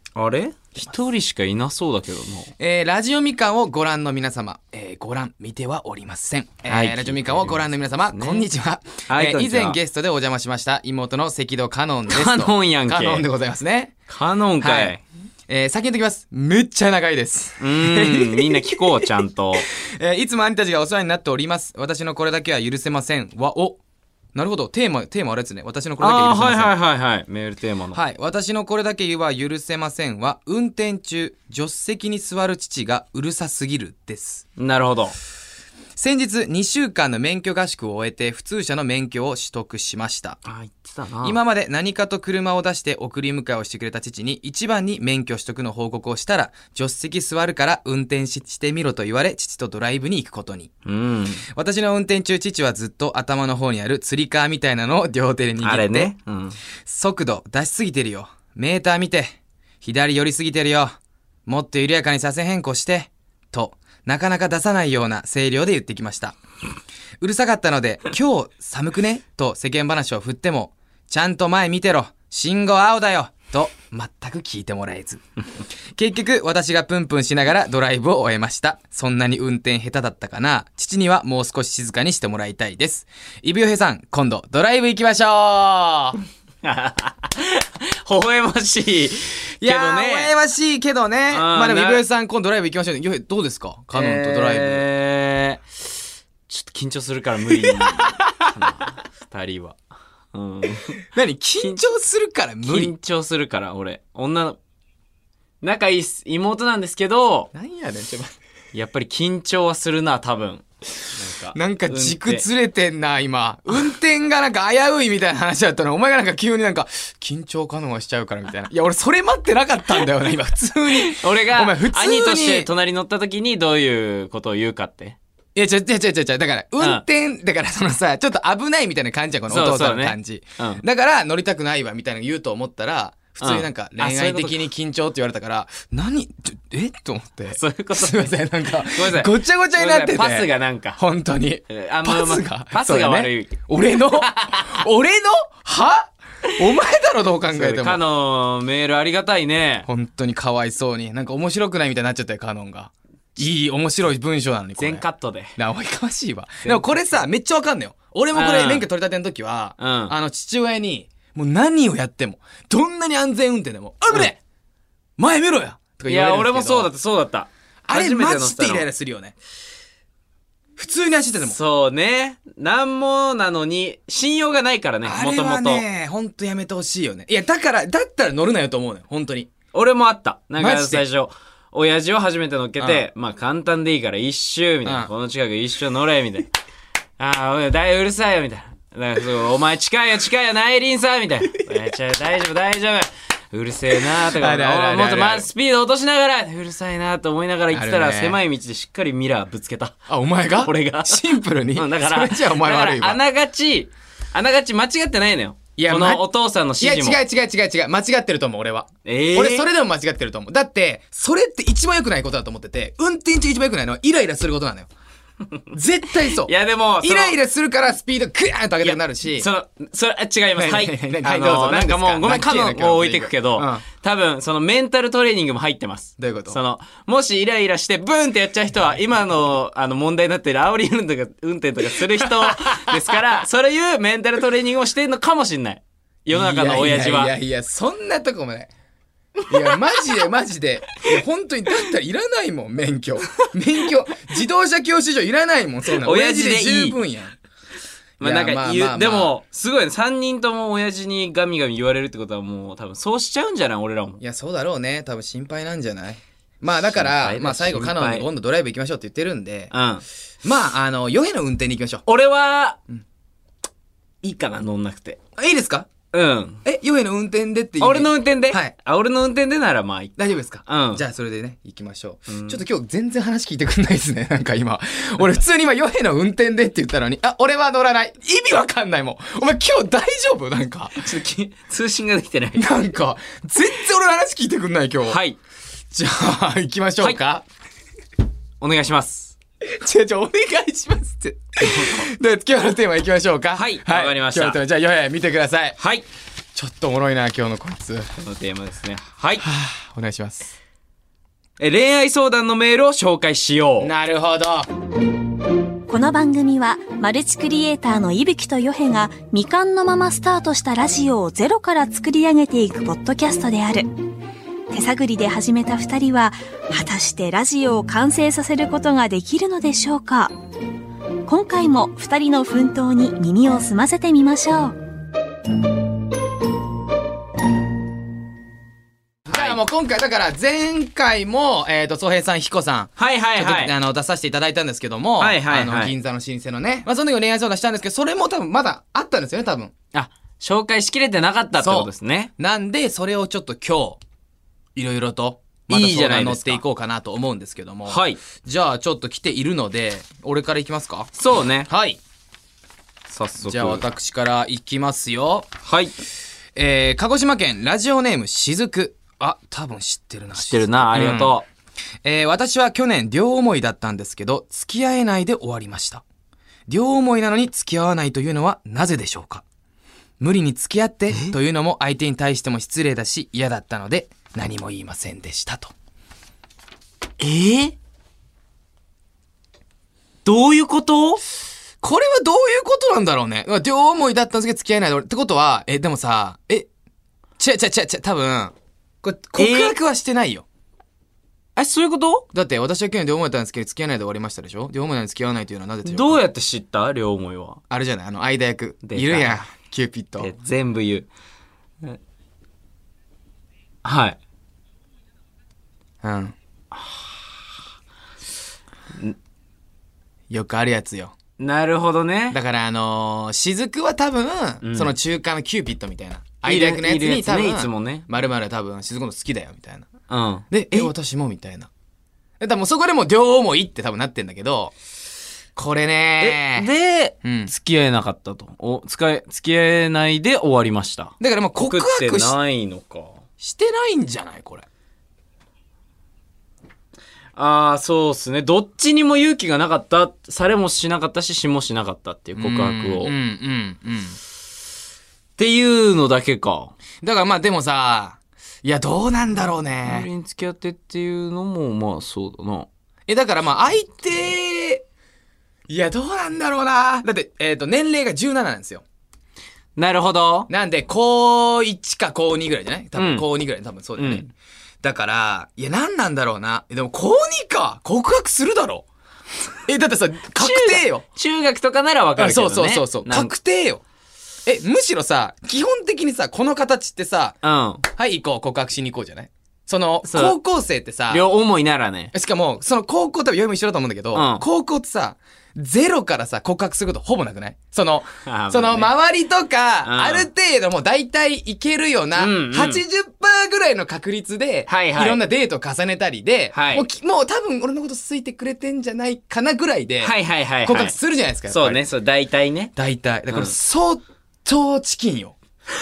あれ一人しかいなそうだけどなえーラジオみかんをご覧の皆様、えーご覧見てはおりません、えーはいラジオみかんをご覧の皆様、こんにちは、はいえーこんに以ちは前ゲストでお邪魔しました妹の赤道カノンですとカノンやんけカノンでございますねカノンかい、はいえー先に言っときますめっちゃ長いですうーんみんな聞こうちゃん とえーいつも兄たちがお世話になっております私のこれだけは許せませんはおなるほどテーマテーマあれですね私のこれだけあはあ許せまはせいんはいはいはいメールテーマの、はい、私のこれだけは許せませんは運転中助手席に座る父がうるさすぎるですなるほど先日2週間の免許合宿を終えて普通車の免許を取得しましたあ言ってたな今まで何かと車を出して送り迎えをしてくれた父に一番に免許取得の報告をしたら助手席座るから運転ししてみろと言われ父とドライブに行くことにうん私の運転中父はずっと頭の方にあるつり革みたいなのを両手で握ってあれね、うん、 速度出しすぎてるよメーター見て左寄りすぎてるよもっと緩やかに車線変更してとなかなか出さないような声量で言ってきましたうるさかったので「今日寒くね?」と世間話を振っても「ちゃんと前見てろ信号青だよ」と全く聞いてもらえず結局私がプンプンしながらドライブを終えましたそんなに運転下手だったかな父にはもう少し静かにしてもらいたいですイブヨヘさん今度ドライブ行きましょう微笑ましいいけやどー、ね羨ましいけどね。まあでも、イなブヨシさん、今度ドライブ行きましょうね。よへどうですかカノンとドライブ。えーちょっと緊張するから無理かな二人は、うん、何緊張するから無理。緊張するから俺女の仲いいっす妹なんですけど何やねん、ちょっと待ってやっぱり緊張はするな多分なんかなんか軸うんずれてんな、今。運転がなんか危ういみたいな話だったの。お前がなんか急になんか、緊張可能はしちゃうからみたいな。いや、俺それ待ってなかったんだよね、今、普通に。いって俺お前が普通に兄として隣に乗った時にどういうことを言うかってや、ちょ、ちょ、ちょ、ちょ、ちょだから、運転、だからそのさ、ちょっと危ないみたいな感じやん、このお父さんの感じ。そうそうねうんだから、乗りたくないわ、みたいなの言うと思ったら、普通になんかうんあ恋そうい愛うことか的に緊張って言われたから、何ちょえと思って。そういうことすいません、なんか、ごめんなさいごちゃごちゃになってて。ごめんなさいパスがなんか本当にえ。ーあんまパうまスが。パスが悪いそうだね俺 の俺のはお前だろ、どう考えてかも。のメールありがたいね本当にかわいそうに。なんか面白くないみたいになっちゃったよ、カノンが。いい、面白い文章なのに、これ。全カットでな、おいかましいわ。でもこれさ、めっちゃわかんのよ。俺もこうれ、ん免許取り立ての時は、うんあの、父親に、もう何をやっても、どんなに安全運転でも、危ねえ前見ろやとかい言われやるんですけど俺もそうだったそうだったあれ初めてマ乗っジたでのイライラするよね。普通に走ってても。そうね。なんもなのに、信用がないからね、あもれともはと。ね、ほんとやめてほしいよね。いや、だから、だったら乗るなよと思うのよ、ほんとに。俺もあった。なんマかジで最初、親父を初めて乗っけて、まあ簡単でいいから一周、みたいな。うんこの近く一周乗れ、みたいな。ああ、おいだいぶうるさいよ、みたいな。なんかそうお前近いよ、近いよ、内輪さ、みたいな。 おいちょ大丈夫、大丈夫。うるせえなとか、あるあるあるあるもっとまスピード落としながら、うるさいなと思いながら行ってたあら、るね狭い道でしっかりミラーぶつけた。あ、お前が俺がシンプルに。うんだから、それじゃあお前悪いだからあわ。ながち、あながち間違ってないのよ。いやこまのお父さんのいや、違指う示も。違う違う違う。間違ってると思う、俺は。ええ俺、それでも間違ってると思う。だって、それって一番良くないことだと思ってて、運転中一番良くないのは、イライラすることなの よ。絶対そう。いやでもそイのライラするから、スピードクーンと上げたくなるし。そのそれあ違います はいはいはいはあいどうぞのなんかもうごめ何んですかカノンを置いてくけど、うん多分そのメンタルトレーニングも入ってますどういうことそのもしイライラしてブーンってやっちゃう人は今のあの問題になってる煽り運転とか運転とかする人です からそういうメンタルトレーニングをしてるのかもしれない世の中の親父はやいいやいやいや、そんなとこもない。いや、マジでマジで。いや本当に、だったらいらないもん、免許。免許、自動車教習所いらないもん、そんな。親父でいい親十分やん。まあなんいやまあか言うまあまあでもすごいね3人とも親父にガミガミ言われるってことはもう多分そうしちゃうんじゃない俺らもいや、そうだろうね。多分心配なんじゃないまあだから心配だまあ最後、心カ配ノンに今度ドライブ行きましょうって言ってるんで、うんまあ、あの、ヨヘの運転に行きましょ俺は、いいかな乗んなくてう。いいですかうん。え、ヨエの運転でっていう意味俺の運転ではいあ、俺の運転でならまあいい。大丈夫ですかうんじゃあそれでね、行きましょう。うんちょっと今日全然話聞いてくんないですね、なんか今。俺普通に今、ヨヘの運転でって言ったのに、あ、俺は乗らない。意味わかんないもん。お前今日大丈夫なんか。ちょっとき 通信ができてない。なんか、全然俺の話聞いてくんない今日。はい。じゃあ、行きましょうか。お願いします。違う違う、お願いしますって。で、今日のテーマ行きましょうか。はいわかりました今日のテーマじゃあ、ヨヘ見てください。はい。ちょっとおもろいな、今日のこいつ。はこのテーマですね。はい。あお願いします。え恋愛相談のメールを紹介しよう。なるほど。この番組はマルチクリエイターの伊吹とヨヘが未完のままスタートしたラジオをゼロから作り上げていくポッドキャストである手探りで始めた二人は果たしてラジオを完成させることができるのでしょうか今回も二人の奮闘に耳を澄ませてみましょうじゃあもう今回、だから前回も、えっ、と、宗平さん、彦さん、はいはちょいっと、はい。あの出させていただいたんですけども、はいはいはいあの銀座の老舗のね、まあ、その時お恋愛相談したんですけどそれも多分まだあったんですよね多分あ、紹介しきれてなかったってことですね。なんでそれをちょっと今日いろいろとまたいいじ相ゃな談い乗っですかていこうかなと思うんですけどもはい。じゃあちょっと来ているので俺からいきますかそうね。はい早速。じゃあ私からいきますよはい。えー、鹿児島県ラジオネームしずくあ多分知ってるな知ってるな。ありがとえー私は去年両思いだったんですけど、付き合えないで終わりました。両思いなのに付き合わないというのはなぜでしょうか無理に付き合ってというのも相手に対しても失礼だし嫌だったので何も言いませんでしたと。う。ええどういうことこれはどういうことなんだろうね。まあ両思いだったんですけど付き合えないで終わりってことは、え、でもさ、え、違う違う違う違う、多分、これ告白はしてないよ。え、そういうことだって私は去年両思いだったんですけど付き合えないで終わりましたでしょ両思いなのに付き合わないというのはなぜでしょうかどうやって知った両思いは。あれじゃないあの間役。出たいるやん、キューピッド。え全部言う。はい。うん。 よくあるやつよ。なるほどね。だからあのー、雫は多分、んその中間のキューピッドみたいな。い相る手役のやついるにやつ多ね分、いつもね〇〇は多分、雫のこと好きだよ、みたいな。うん。で、え、私もみたいな。だからもうそこでもう両思いって多分なってんだけど、これねーで、うん付き合えなかったと。お、使え、付き合えないで終わりました。だからもう告白しないのか。してないんじゃないこれ。ああ、そうっすね。どっちにも勇気がなかった。されもしなかったし、しもしなかったっていう告白を。うん、うん、うん。うっんていうのだけか。だからまあでもさ、いや、どうなんだろうね。俺に付き合ってっていうのも、まあそうだな。え、だからまあ、相手、いや、どうなんだろうな。だって、えっ、と、年齢が17なんですよ。なるほど。なんで、高1か高2ぐらいじゃない多う分、ん高2ぐらい、多分そうだよね。うんだから、いや、なんなんだろうな。えでも、高2か告白するだろ。え、だってさ、確定よ。中学とかならわかあるけどそね。うそうそうそう。なんか確定よ。え、むしろさ、基本的にさ、この形ってさ、うん。はい、行こう、告白しに行こうじゃないその、そう高校生ってさ、両思いならね。しかも、その高校多分、よいも一緒だと思うんだけど、うん高校ってさ、ゼロからさ、告白することほぼなくないその、あーそのま周りとか、うんある程度もう大体いけるような、うんうん80%ぐらいの確率で、はいはいろんなデートを重ねたりで、はいもうきもう多分俺のこと好いてくれてんじゃないかなぐらいで、はいはいはい、はい。告白するじゃないですか。やっぱりそうね、。そう、大体ね。大体。だからうん相当チキン よ。